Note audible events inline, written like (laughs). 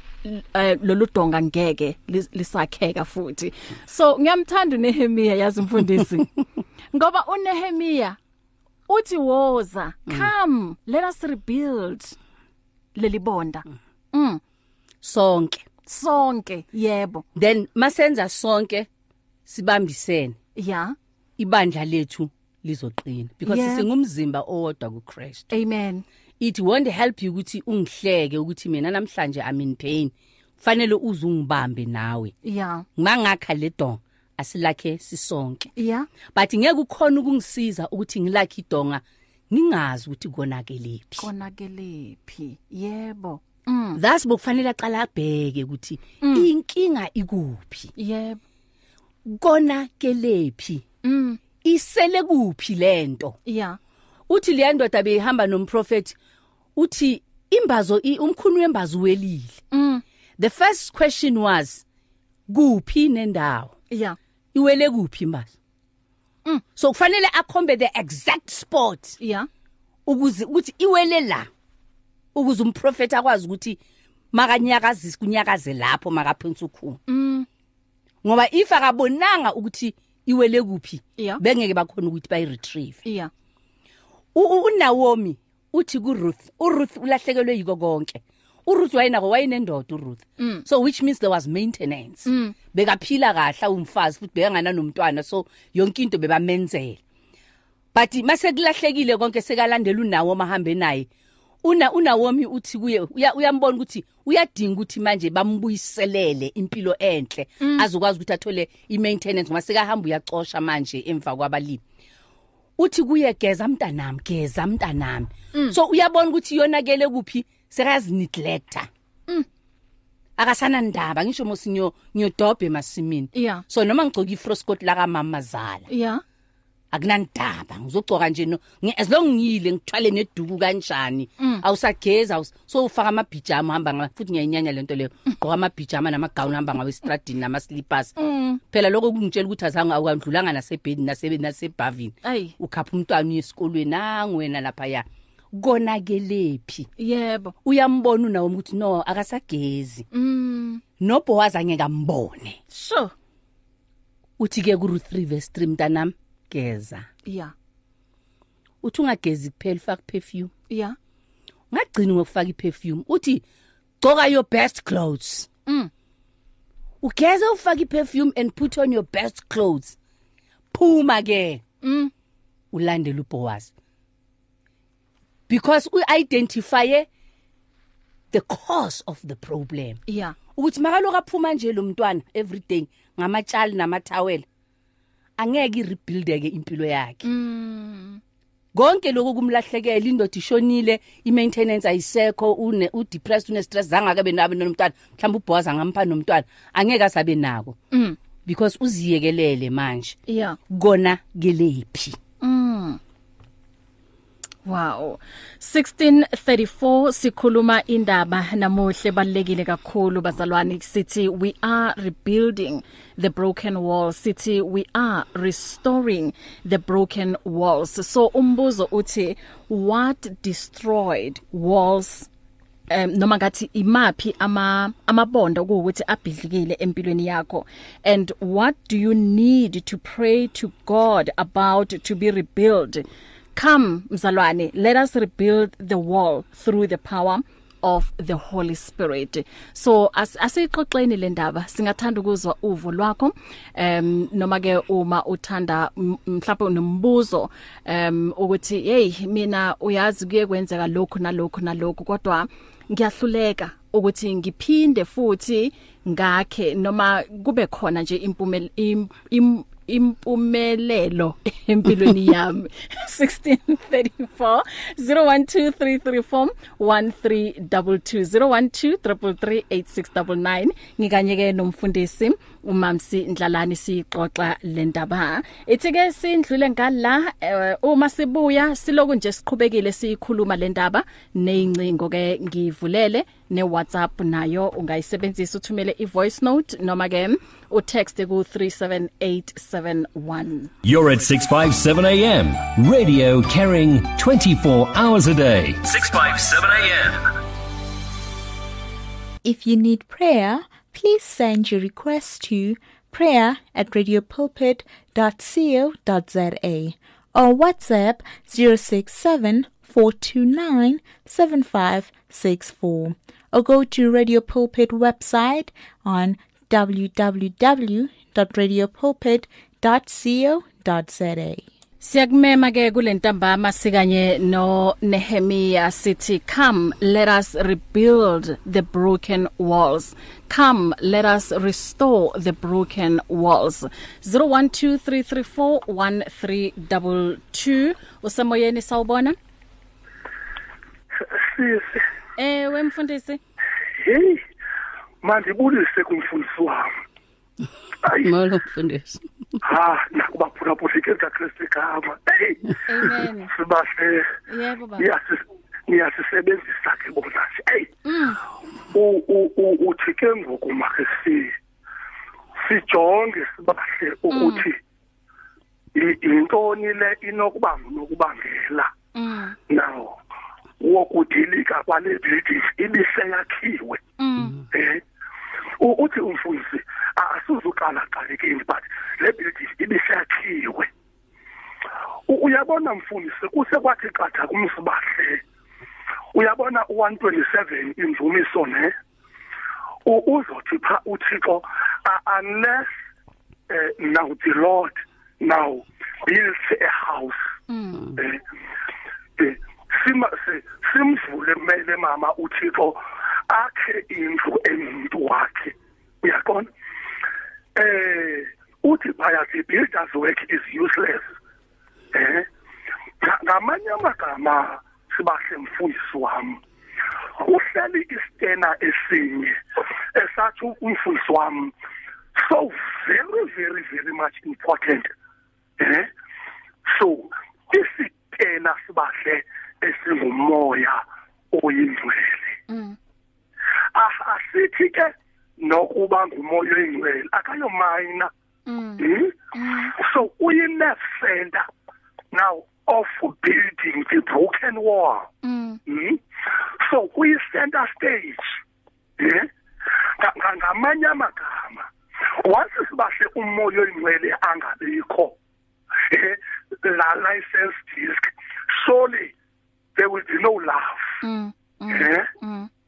lolu donga ngeke lisakheka futhi. So ngiyamthanda uNehemia yazi mfundisi. (laughs) Ngoba uNehemia uthi woza come let us rebuild leli bonda. Mm. Sonke. Sonke yebo. Then masenza sonke sibambisene. Yeah ibandla lethu lizoqina because yeah. singumzimba owodwa kuChrist amen. It won't help you ukuthi ungihleke ukuthi mina namhlanje i'm in pain. Kufanele uzungibambe nawe. Yeah. Mangakha le donga asilakhe sisonke. Yeah. But ngeke ukhona ukungisiza ukuthi ngilakhe idonga ngingazi ukuthi konakelephi konakelephi yebo. Thus bokufanele aqala abheke ukuthi inkinga ikuphi. Yebo. Konakelephi mm. Isele kuphi lento yeah. Uthi le ndoda behamba nomprofeti uthi imbazo umkhulu wembazo welile. Mm. The first question was kuphi nendawo? Yeah. Iwele kuphi imbazo? So kufanele akhombe the exact spot. Yeah. Ukuze ukuthi iwele la ukuze umprofeti akwazi ukuthi makanyakazisa kunyakaze lapho makaphonsa ukhulu. Mm. Ngoba if akabonanga ukuthi iwele kuphi Yeah. bengeke bakhona ukuthi bayi retrieve yeah. U- u- uNaomi uthi kuRuth uRuth ulahlekelwe yiko konke. uRuth wayinako wayinendoda uRuth. So which means there was maintenance. Bekaphila kahle umfazi futhi bekangana nomntwana so yonke into bebamenzela. But mase kulahlekile konke sekalandela unawo mahambe naye una uNaomi uthi kuye uya- uyambona ukuthi uyadinga ukuthi manje bambuyiselele impilo enhle azokwazi ukuthi athole imaintenance ngoba sekahamba uyacosha manje emva kwabalimi. Uthi kuye geza mntanami geza mntanami. So uyabona ukuthi yonakele kuphi? Sekazi neglecta. Akasana ndaba ngisho mosinyo nyodobhe masimini Yeah. so noma ngigcoka ifroscot la kamama zala. Yeah. Akunandaba ngizogcoka nje no ngi- as long ngiyile ngithwale neduku kanjani? Awusageza awus- so ufaka amabhijama hamba nga futhi ngiyayinyanya lento leyo. Gqoka amabhijama namagawuni hamba ngawe stradini nama slippers phela lokho kungitshela ukuthi azange awandlulanga nasebhedi nasebe nasebhavini. Ayi. ukhapha umntwana uye esikolweni nangwena lapha ya konakelephi? Yebo. Uyambona unawo ukuthi no akasagezi. Mm. Nobowazi angeke ambone. Sure uthi ke ku Ruth 3 verse 3 mntanami? Geza yeah uthi ungagezi kuphela ufaka perfume. Yeah ungagcini ngokufaka iperfume. Uthi gcoka your best clothes. Mm. ugeze ufaka iperfume and put on your best clothes. Phuma ke. Mm. Ulandele uBoaz because uidentify the cause of the problem. Yeah ukuthi makaloku aphuma nje lo mntwana everyday ngamatshali namathawela angeke irebuildeke impilo yakhe. Mm. Konke lokho kumlahlekela indoda ishonile imaintenance ayisekho une udepressed une stress zangake benabe nomntwana mhlawumbe uBoaz angampha nomntwana angeke asabe nako. Mm. Because uziyekelele manje. Yeah. Kona kelephi. Wow. 1634 sikhuluma indaba namuhle balekile kakhulu bazalwane sithi we are rebuilding the broken walls. Sithi we are restoring the broken walls. So umbuzo uthi what destroyed walls? Um noma ngathi imapi ama amabonda ukuthi abhidlikile empilweni yakho? And what do you need to pray to God about to be rebuilt? Come mzalwane let us rebuild the wall through the power of the holy spirit. So as asixoxeni le ndaba singathanda ukuzwa uvo lwakho. Um noma ke uma uthanda m- mhlawumbe unombuzo um ukuthi hey mina uyazi kuye kwenzeka lokhu nalokhu nalokhu kodwa ngiyahluleka ukuthi ngiphinde futhi ngakhe noma kube khona nje impumela im, im, impumelelo empilweni yami. 1634 0123341322 0123338699 ngikanyeke nomfundisi umamsi Ndlalani siqoxa le ndaba. Ethi ke sindlule ngala eh, uma sibuya siloku nje siqhubekile siyikhuluma le ndaba. Neincingo ke ngivulele 082 neWhatsApp nayo. Ungayisebenzisa uthumele ivoice note noma ke utext ku 37871 You're at 657 AM radio carrying 24 hours a day. 657 AM If you need prayer please send your request to prayer@radiopulpit.co.za or WhatsApp 067 429 7564 or go to Radio Pulpit website on www.radiopulpit.co.za. Siyakumema ke kulentambama sikanye no Nehemia sithi come let us rebuild the broken walls. Come let us restore the broken walls. 0123341322 usamoyeni sawubona. Sisi Eh wemfundisi hey mandibulise kumfundisi wami molo mfundisi. Ha nakubaphula phulike kaKristu igama. Hey Amen. Sibahle. Yebo baba. Niyasi niyasisebenzisa ke bona nje. Hey Mm. u u- uthi ke ngoku make si sijonge sibahle ukuthi i- intoni le inokuba nokubangela mm. nawo? Wokudilika kwale building ibiseyakhiwe mm. Eh uthi umfundisi asuzuqala qalekeni but le building ibiseyakhiwe uyabona mfundisi kusekwathi qatha kumsibahle uyabona u127 imvumiso ne? Uzothi pha uthixo uh, unless uh, now the lord now builds a house. Mm. Eh eh, sima si- simvule kumele mama uthixo akhe indlu emuntu wakhe. Uyaqona eh uthi phaya the builder's work is useless. Eh Nga- ngamanye amagama sibahle mfundisi wami uhleli istena esinye esathi umfundisi wami so very very very much important. Eh so isitena sibahle esingumoya oyingcwele. Mm. Asithi ke nokuba ngumoya oyingcwele akayomayina mm. Hmm? mm. So uyi-nerve center now of building the broken wall. Mm. Hmm? so kuyi-center stage nga- ngamanye amagama once sibahle umoya oyingcwele angabikho la license disc surely there will be no love. Mm mm eh? mm.